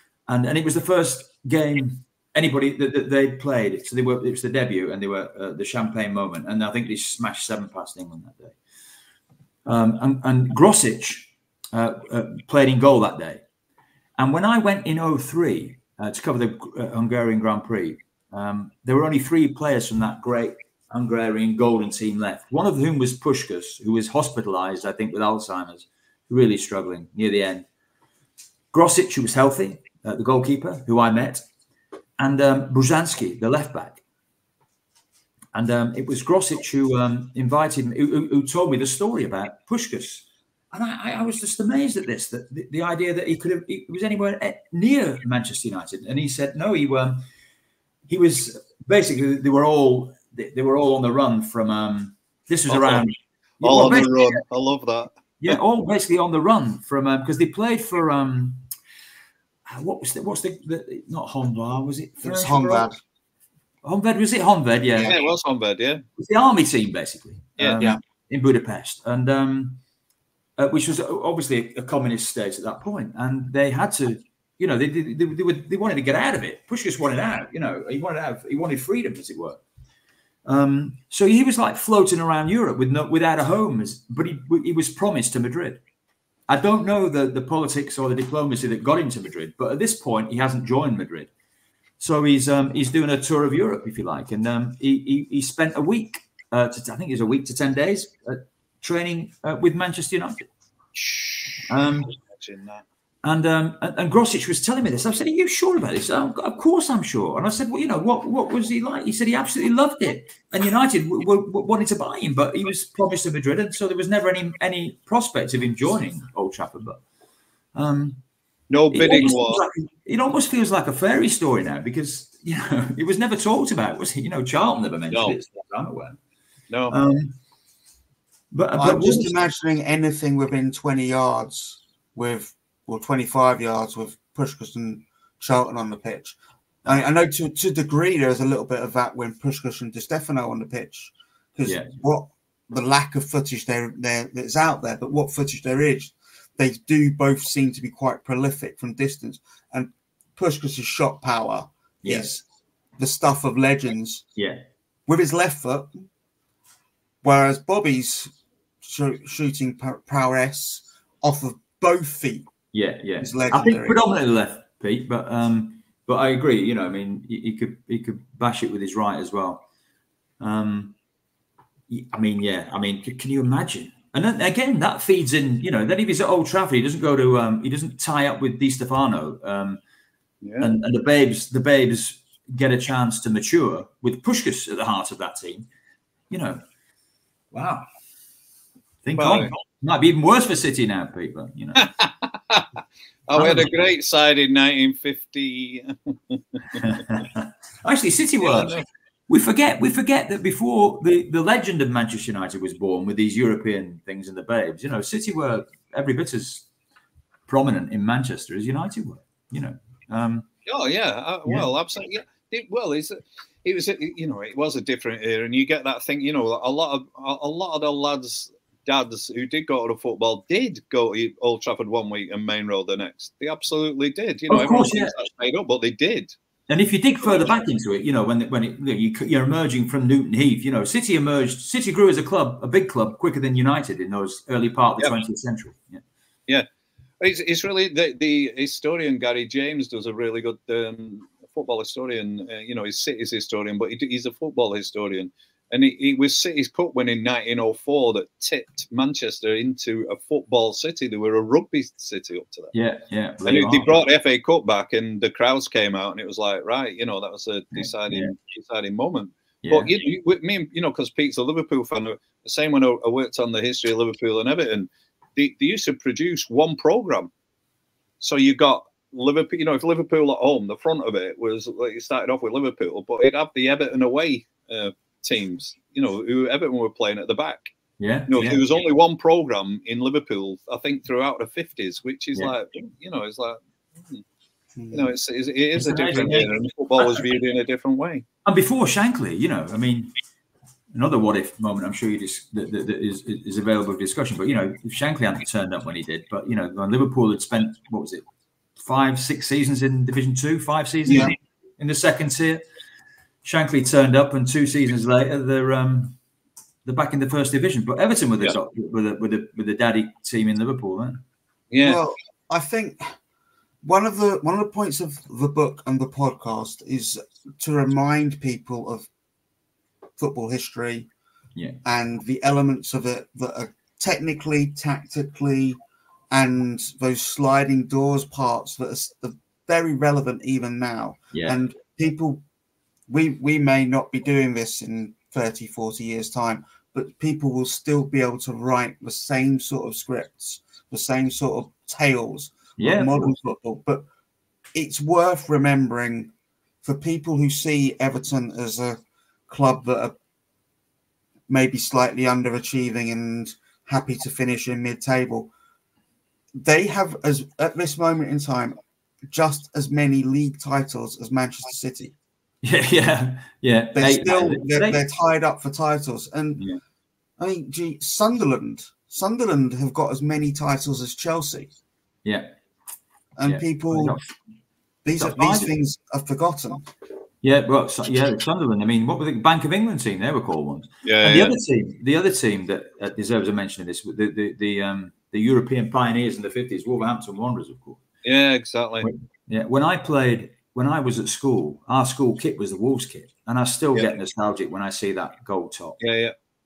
And and it was the first game anybody that, that they played. So they were it was the debut, and they were uh, the champagne moment. And I think they smashed seven past England that day. Um, and, and Grosics uh, uh, played in goal that day. And when I went in 03 uh, to cover the uh, Hungarian Grand Prix, um, there were only three players from that great Hungarian golden team left. One of whom was Puskas, who was hospitalized, I think, with Alzheimer's, really struggling near the end. Grosics, who was healthy, uh, the goalkeeper, who I met, and um, the left back. And um, it was Grosics who um, invited me, who, who, told me the story about Puskas. And I, I was just amazed at this, that the, the, idea that he could have, he was anywhere near Manchester United. And he said, no, he, um, he was basically, they were all they, they, were all on the run from. Um, this was around. All on the run. I love that. Yeah, all basically on the run from because um, they played for um, uh, what was the what's the, the not Honvar was it? It was Honved. Honved was it Honved? Yeah. yeah, it was Honved. Yeah, it was the army team basically. Yeah, um, yeah. In Budapest, and um, uh, which was obviously a, a, communist state at that point, and they had to, you know, they they, they, they, were, they wanted to get out of it. Puskas wanted out. You know, he wanted out. He wanted freedom, as it were. Um, so he was like floating around Europe with no, without a home, but he, he was promised to Madrid. I don't know the, the politics or the diplomacy that got him to Madrid, but at this point, he hasn't joined Madrid. So he's um, he's doing a tour of Europe, if you like, and um, he, he, he spent a week uh, to, I think it was a week to ten days uh, training uh, with Manchester United. Um. And um, and, and Grosics was telling me this. I said, "Are you sure about this?" "Oh, of course, I'm sure. And I said, "Well, you know, what what was he like?" He said he absolutely loved it, and United w- w- wanted to buy him, but he was promised to Madrid, and so there was never any any prospect of him joining Old Trafford. But um, No bidding almost, war. like, it almost feels like a fairy story now because you know it was never talked about, was it? You know, Charlton never mentioned No. it. As far as I'm aware. No. Um, but, but I'm just imagining anything within 20 yards with, or 25 yards with Puskas and Charlton on the pitch. I, I know to, to a degree there's a little bit of that when Puskas and Di Stefano on the pitch because Yeah. what the lack of footage there, there that's out there, but what footage there is, they do both seem to be quite prolific from distance. And Puskas' shot power Yeah. is the stuff of legends yeah, with his left foot, whereas Bobby's sh- shooting prowess off of both feet yeah, yeah. I think predominantly left, Pete, but um, but I agree. You know, I mean, he, he could he could bash it with his right as well. Um, I mean, yeah. I mean, can you imagine? And then again, that feeds in. You know, then if he's at Old Trafford, he doesn't go to um, he doesn't tie up with Di Stefano, um, yeah. and, and the babes the babes get a chance to mature with Puskas at the heart of that team. You know, wow. Think Well, on. Might be even worse for City now, Pete. But you know. oh, we had a great side in 1950. Actually, City were. We forget we forget that before the, the legend of Manchester United was born with these European things and the babes, you know, City were every bit as prominent in Manchester as United were. You know, um, Oh yeah, uh, Yeah. well, absolutely. Yeah. It, well, it's it was a- you know it was a different era, and you get that thing. You know, a lot of a, a lot of the lads, dads who did go to the football did go to Old Trafford one week and Maine Road the next. They absolutely did. You know, Of course, thinks that's made up, but they did. and if you dig further back into it, you know, when when it, you, you're emerging from Newton Heath, you know, City emerged. City grew as a club, a big club, quicker than United in those early part of the Yeah. 20th century. Yeah. It's, it's really the, the historian Gary James does a really good um, football historian. Uh, you know, he's City's historian, but he, he's a football historian. And it, he was City's Cup win in 1904 that tipped Manchester into a football city. They were a rugby city up to that. Yeah, yeah. And they, they brought the FA Cup back, and the crowds came out, and it was like, right, you know, that was a deciding, yeah. deciding moment. yeah. But you, you, with me, you know, because Pete's a Liverpool fan, the same when I, I worked on the history of Liverpool and Everton, they, they used to produce one program. So you got Liverpool, you know, if Liverpool at home, the front of it was like it started off with Liverpool, but it'd have the Everton away uh, teams, you know, who Everton were playing at the back. yeah, You know, yeah. there was only one program in Liverpool, I think, throughout the 50s, which is Yeah. like, you know, it's like, Hmm. you know, it's, it's, it is It's a different amazing, era, and football was viewed in a different way. And before Shankly, you know, I mean, another what if moment, I'm sure you just that, that, that is, is available for discussion. But you know, if Shankly hadn't turned up when he did, but you know, when Liverpool had spent what was it, five, six seasons in Division Two, five seasons Yeah. in the second tier. Shankly turned up, and two seasons later, they're um, they're back in the first division. But Everton were the Yeah. top with the with the with the daddy team in Liverpool. Then. Yeah. Well, I think one of the one of the points of the book and the podcast is to remind people of football history Yeah. and the elements of it that are technically, tactically, and those sliding doors parts that are are very relevant even now. Yeah. And people, we we may not be doing this in 30, 40 years' time, but people will still be able to write the same sort of scripts, the same sort of tales yeah. of modern football. But it's worth remembering for people who see Everton as a club that are maybe slightly underachieving and happy to finish in mid-table. They have as at this moment in time just as many league titles as Manchester City. Yeah. Yeah. Yeah. They're Eight- still they're, eight- they're tied up for titles. And Yeah. I mean, gee, Sunderland, Sunderland have got as many titles as Chelsea. yeah. And Yeah. people these are Got these five. things are forgotten. Yeah, well, so- yeah, Sunderland. I mean, what were the Bank of England team? They were called ones. Yeah. and the yeah. other team, the other team that uh, deserves a mention in this, the the the, um, the European pioneers in the fifties, Wolverhampton Wanderers, of course. Yeah, exactly. Yeah, when I played when I was at school, our school kit was the Wolves kit, and I still Yeah. get nostalgic when I see that gold top, Yeah, yeah.